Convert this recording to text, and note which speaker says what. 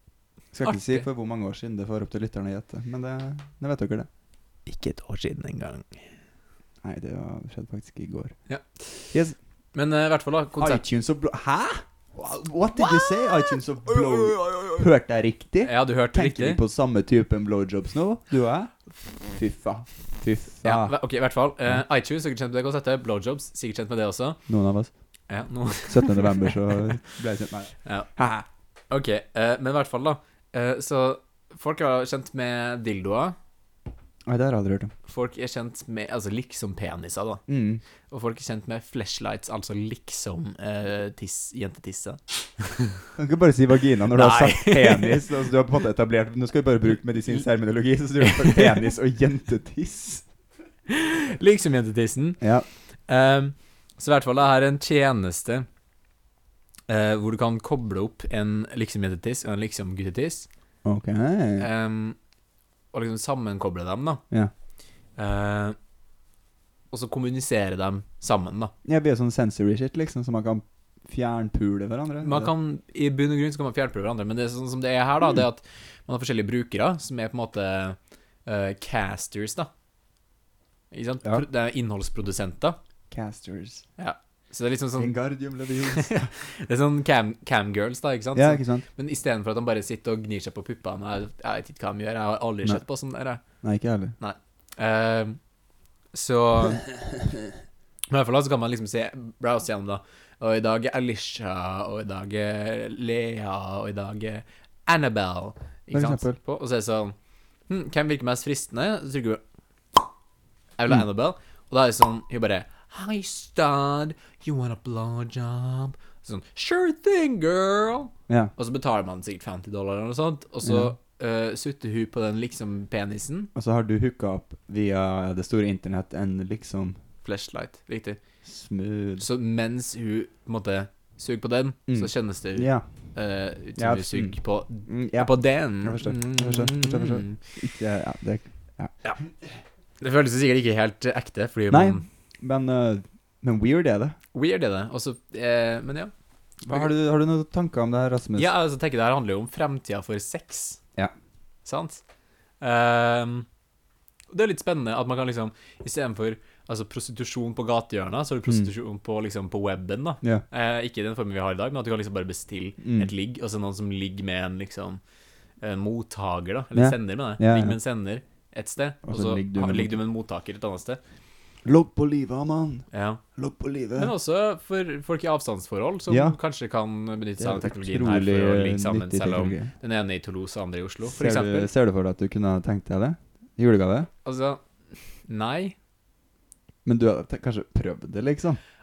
Speaker 1: Skal ikke si
Speaker 2: Artig.
Speaker 1: for hvor mange år siden, det får opp til lytterne å gjette. Men det, det vet dere, det.
Speaker 2: Ikke et år siden engang.
Speaker 1: Nei, det var- skjedde faktisk i går.
Speaker 2: Ja.
Speaker 1: Yes.
Speaker 2: Men eh, i hvert fall, da. Konsert.
Speaker 1: iTunes of blow... Hæ? What did you say? iTunes of blow... Hørte jeg riktig?
Speaker 2: Ja, du hørte
Speaker 1: Tenker vi
Speaker 2: riktig.
Speaker 1: på samme typen blowjobs nå, du og jeg? Fy faen. Fy
Speaker 2: Ja,
Speaker 1: faen.
Speaker 2: hva- ok, i hvert fall. eh,
Speaker 1: Mm.
Speaker 2: iTunes, sikkert kjent med det konseptet. Blowjobs, sikkert kjent med det også.
Speaker 1: Noen av oss.
Speaker 2: Ja, nå
Speaker 1: 17. november, så ble jeg kjent med det.
Speaker 2: Ja.
Speaker 1: Haha.
Speaker 2: Ok, eh, men i hvert fall, da. eh, så folk er kjent med dildoer.
Speaker 1: Nei, det har jeg aldri hørt om.
Speaker 2: Folk er kjent med altså liksom-peniser, da.
Speaker 1: Mm.
Speaker 2: Og folk er kjent med flashlights, altså eh, liksom-tiss, jentetisser.
Speaker 1: Kan ikke bare si vagina når du har
Speaker 2: Nei.
Speaker 1: sagt penis. Altså, du har på en måte etablert Nå skal vi bare bruke medisinsk terminologi, så du har sagt penis og jentetiss.
Speaker 2: Liksom-jentetissen.
Speaker 1: Ja.
Speaker 2: Liksom Ehm, så i hvert fall det her er en tjeneste eh, hvor du kan koble opp en liksom-jentetiss og en liksom liksom-guttetiss,
Speaker 1: Ok.
Speaker 2: ehm, og liksom sammenkoble dem, da.
Speaker 1: Ja.
Speaker 2: Eh, og så kommunisere dem sammen, da.
Speaker 1: Jeg blir sånn sensory shit, liksom, så man kan fjernpule hverandre.
Speaker 2: Man kan, I bunn og grunn så kan man fjernprøve hverandre, men det er sånn som det er her, da, det er at man har forskjellige brukere, som er på en måte eh, casters, da. Ikke sant?
Speaker 1: Ja.
Speaker 2: Pro- Det er innholdsprodusenter.
Speaker 1: Casters.
Speaker 2: Så det er liksom sånn,
Speaker 1: Engardium leviosa.
Speaker 2: det er sånn cam, camgirls, da, ikke sant?
Speaker 1: ja,
Speaker 2: Sånn-
Speaker 1: ikke sant?
Speaker 2: Men istedenfor at han bare sitter og gnir seg på puppene Jeg, jeg vet ikke hva han gjør, jeg har aldri
Speaker 1: Nei.
Speaker 2: sett på sånn der. jeg.
Speaker 1: Nei, ikke jeg heller.
Speaker 2: Eh, så Men i hvert fall da, så kan man liksom se browse gjennom, da. Og i dag er Alicia, og i dag er Lea, og i dag er Annabelle. Ikke
Speaker 1: For
Speaker 2: sant?
Speaker 1: eksempel.
Speaker 2: På, og så er det sånn hm, Hvem virker mest fristende? Så trykker du Jeg
Speaker 1: Mm.
Speaker 2: vil ha Annabelle. Og da er det sånn Hun bare Hi, stud. You want a blowjob? Sånn Sure thing, girl.
Speaker 1: Ja.
Speaker 2: Og så betaler man sikkert 50 dollar eller noe sånt, og så eh, sutter hun på den liksom penisen.
Speaker 1: Og så har du hooka opp via det store internett en liksom
Speaker 2: Flashlight, riktig.
Speaker 1: smooth
Speaker 2: Så mens hun på en måte suger på den,
Speaker 1: Mm.
Speaker 2: så kjennes det
Speaker 1: Ja.
Speaker 2: eh, ut som
Speaker 1: Ja,
Speaker 2: hun suger
Speaker 1: mm.
Speaker 2: på,
Speaker 1: Mm, ja.
Speaker 2: på den.
Speaker 1: Jeg forstår, jeg forstår, jeg forstår, jeg forstår.
Speaker 2: Mm.
Speaker 1: Ikke, ja det,
Speaker 2: Det føles jo sikkert ikke helt eh, ekte, fordi
Speaker 1: Nei.
Speaker 2: man
Speaker 1: men, eh, men weird er det.
Speaker 2: Weird er det. Og så eh, Men ja.
Speaker 1: Hva, har, du, har du noen tanker om det her, Rasmus?
Speaker 2: Ja, altså tenker jeg det her handler jo om fremtida for sex.
Speaker 1: Ja.
Speaker 2: Sant? Ehm, og det er litt spennende at man kan liksom Istedenfor altså prostitusjon på gatehjørnet, så er det
Speaker 1: Mm.
Speaker 2: prostitusjon på, liksom, på weben. da.
Speaker 1: Ja.
Speaker 2: Eh, ikke i den formen vi har i dag, men at du kan liksom bare bestille
Speaker 1: Mm.
Speaker 2: et ligg, og så noen som ligger med en liksom en mottaker, da, eller
Speaker 1: Ja.
Speaker 2: sender med deg.
Speaker 1: Ja, ja.
Speaker 2: Ligger med en sender et sted, og så ligger du med, en mottaker et annet sted.
Speaker 1: Logg på livet, mann.
Speaker 2: Ja.
Speaker 1: Logg på livet.
Speaker 2: Men også for folk i avstandsforhold, som
Speaker 1: Ja.
Speaker 2: kanskje kan benytte
Speaker 1: Det
Speaker 2: seg
Speaker 1: er
Speaker 2: av sånn teknologien her
Speaker 1: utrolig eh,
Speaker 2: for å ligge sammen,
Speaker 1: nyttig
Speaker 2: selv om
Speaker 1: teknologi.
Speaker 2: den ene er i Toulouse og andre i Oslo, for
Speaker 1: Ser du,
Speaker 2: eksempel.
Speaker 1: ser du for deg at du kunne ha tenkt deg det? Julegave?
Speaker 2: Altså, nei.
Speaker 1: Men du hadde te- kanskje prøvd det, liksom?